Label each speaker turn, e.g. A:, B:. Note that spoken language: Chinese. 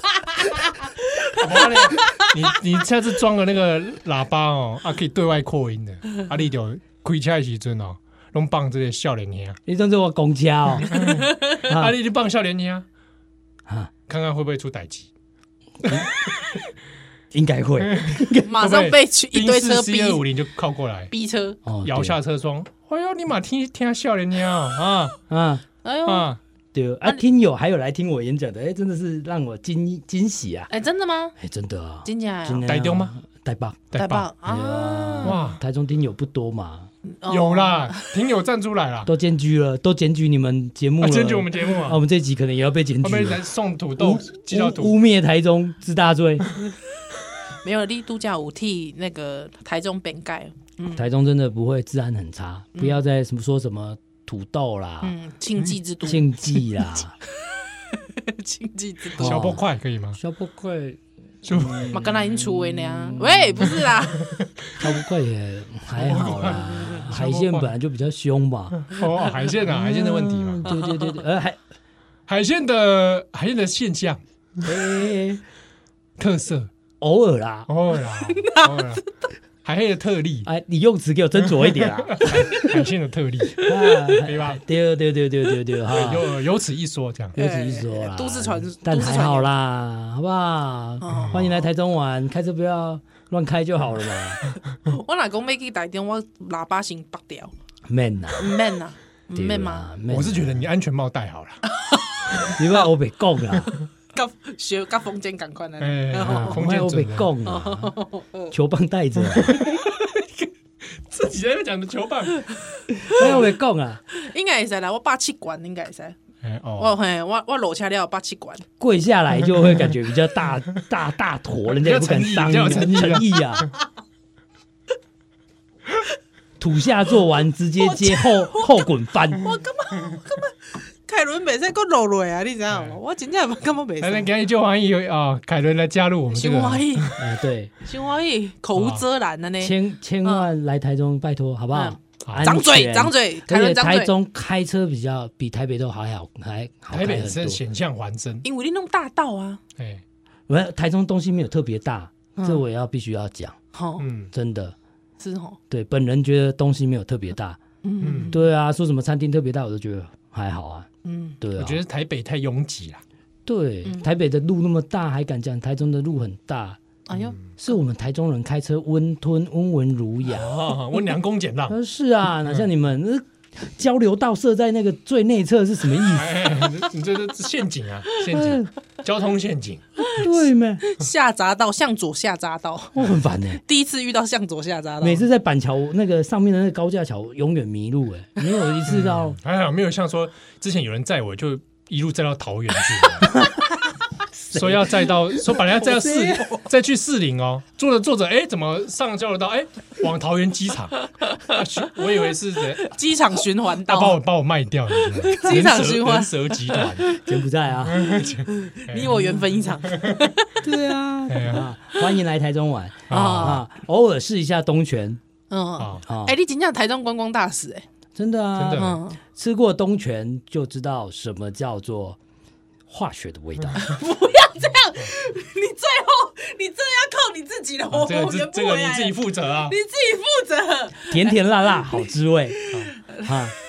A: 哇嘞 你你下次装了那个喇叭哦，啊可以对外扩音的，啊你就开车的时阵哦，拢放这个笑脸兄，
B: 你当时我公车哦，
A: 啊
B: 啊
A: 你就放笑脸兄，
B: 啊，
A: 看看会不会出歹机。
B: 应该会
C: 马上被去一堆车逼
A: C 二五零就靠过来，
C: 逼车，
B: 哦，
A: 摇下车窗，哎呦你妈听听笑脸兄哦
B: 对啊。
C: 哎
A: 啊
C: 呦，
A: 啊，
B: 对啊，听友还有来听我演讲的，哎，真的是让我惊惊喜啊！
C: 哎，真的吗？
B: 哎，真的啊，
C: 真假？
B: 今天
A: 台中吗？
B: 台北，哎
C: 太
A: 太棒
C: 棒啊！
A: 哇！
B: 台中听友不多嘛，
C: 哦
A: 有，啦，挺有站出来啦，
B: 都检举了，都检举你们节目
A: 啊，
B: 了，
A: 坚决我们节目
B: 啊，
A: 啊
B: 我，们这集可能也要被检
A: 后
B: 举
A: 面
B: 了哦
A: 来，送土
B: 污
A: 豆寄到
B: 污
A: 土
B: 污蔑台中之大罪。
C: 没有立度假舞替那个台中本啊盖，
B: 台中真的不会治安很差，不要再什么说什么土豆啦、
C: 嗯，庆忌之都，
B: 庆忌啦、
C: 庆忌之
B: 哦
C: 都，
A: 小波块可以吗？
B: 小不快、
A: 就
C: 嘛，刚才已经出围了呀，喂，不是啦，
B: 小不快 也还好啦，海
A: 小
B: 鲜
A: 不
B: 本
A: 快
B: 来就比较凶吧。
A: 哦，海鲜啊，海鲜的问题嘛
B: 嗯，对对对对，呃，海
A: 海鲜的海鲜的现象
B: 哎，
A: 特色，
B: 偶尔啦，
A: 哦啦，哦啦，海鲜的特例，
B: 哎，你用词给我斟酌一点 啊。
A: 海鲜的特例，
B: 啊
A: 对吧？
B: 对对对对对对，哈，
A: 有有此一说，这样
B: 有此一说啦。
C: 哎都市传
B: 但
C: 都市
B: 还
C: 传
B: 好
C: 言哦
B: 啦，好不好？欢迎来台中玩，开车不要乱开就好 了嘛。
C: 我老公要去台中，我喇叭先拔掉，
B: man 呐，
C: 唔免啦，唔
B: 对
C: 免
B: 啦
C: 嘛，
B: ，man 啊
A: 我是觉得你安全帽戴好了，
B: 你不要我被供啦，
C: 甲学甲风筝赶快的，
A: 哎
C: 然
B: 啊
C: 后
A: 空
B: 我
A: 间
B: 要我被
A: 准的
B: 供啦， 球棒带着啊，
A: 自己在那边讲的球棒，
B: 我要我被供啊，
C: 应该会使啦，我霸气管应该会使，
A: 哎
C: 我
A: 哦，
C: 嘿我我落车了霸气 管，
B: 跪下来就会感觉比较大 大大坨，人家也不敢当，
A: 比较诚意比较有
B: 诚意啊。土下做完直接接后后滚翻，
C: 凯伦袂使搁落落啊，你知道
B: 嗯
C: 吗？我真正感觉袂
A: 来来，
C: 使，
A: 赶紧就欢迎啊，凯伦来加入我们这
C: 想
A: 个，
C: 欢 喜，
B: 哎对，
C: 想欢喜，口无遮拦的呢，
B: 千千万来台中，拜托，好不好
C: 哎嗯？
B: 哦安
C: 张嘴
B: 全
C: 张嘴，凯
B: 而且
C: 伦张
B: 台
C: 嘴，
B: 中开车比较比台北都还好，还好
A: 台
B: 开
A: 北
B: 很
A: 是
B: 多。
A: 险象环生，
C: 因为你弄大道啊，
A: 哎，
B: 我要台中东西没有特别大，
C: 嗯
B: 这我也要必须要讲，
C: 吼，
A: 嗯
B: 真的。
C: 是吼，
B: 对，本人觉得东西没有特别大。
A: 嗯。
B: 对啊，说什么餐厅特别大，我都觉得还好啊。
C: 嗯，
B: 对啊，
A: 我觉得台北太拥挤了，
B: 对，台北的路那么大，还敢讲台中的路很大，
C: 哎呦，
A: 嗯
B: 是我们台中人开车温吞温文儒雅。
A: 啊哦，温良恭俭让，
B: 呃是啊，哪像你们，呃交流道设在那个最内侧是什么意思？
A: 哎，你这是陷阱啊，陷阱，交通陷阱。
B: 对没？
C: 下匝道向左下匝道，
B: 我很烦呢、
C: 第一次遇到向左下匝道，
B: 每次在板桥那个上面的那个高架桥，永远迷路哎、没有一次到
A: 还好没有像说之前有人载我就一路载到桃园 去，说要载到说本来要载到士再去士林哦，坐着坐着哎怎么上交流道哎往桃园机 场，啊去我以为是人
C: 机场循环
A: 他把我
B: 哦
C: 道，
A: 把我卖掉， 你知道吗
C: 哦机场
A: 人蛇
C: 循环
A: 人蛇集 团，
B: 柬埔寨啊。
A: 嗯
C: 你我缘分一 场
B: 对啊，
A: 哎呀
B: 啊，欢迎来台中玩
C: 啊，
B: 啊，偶尔试一下东泉
C: 嗯，
A: 啊
B: 啊
C: 哎，，你真正台中观光大使哎，
B: 真的啊，
A: 真的
C: 嗯，
B: 吃过东泉就知道什么叫做化学的味道。
A: 嗯
C: 你最后你这要靠你自己了，我
A: 啊
C: 哦我
A: 这个这
C: 圆不
A: 这个
C: 回
A: 你自
C: 来了，
A: 己
C: 你
A: 负责啊
C: 自己负责。
B: 甜甜辣 辣，好滋味啊！啊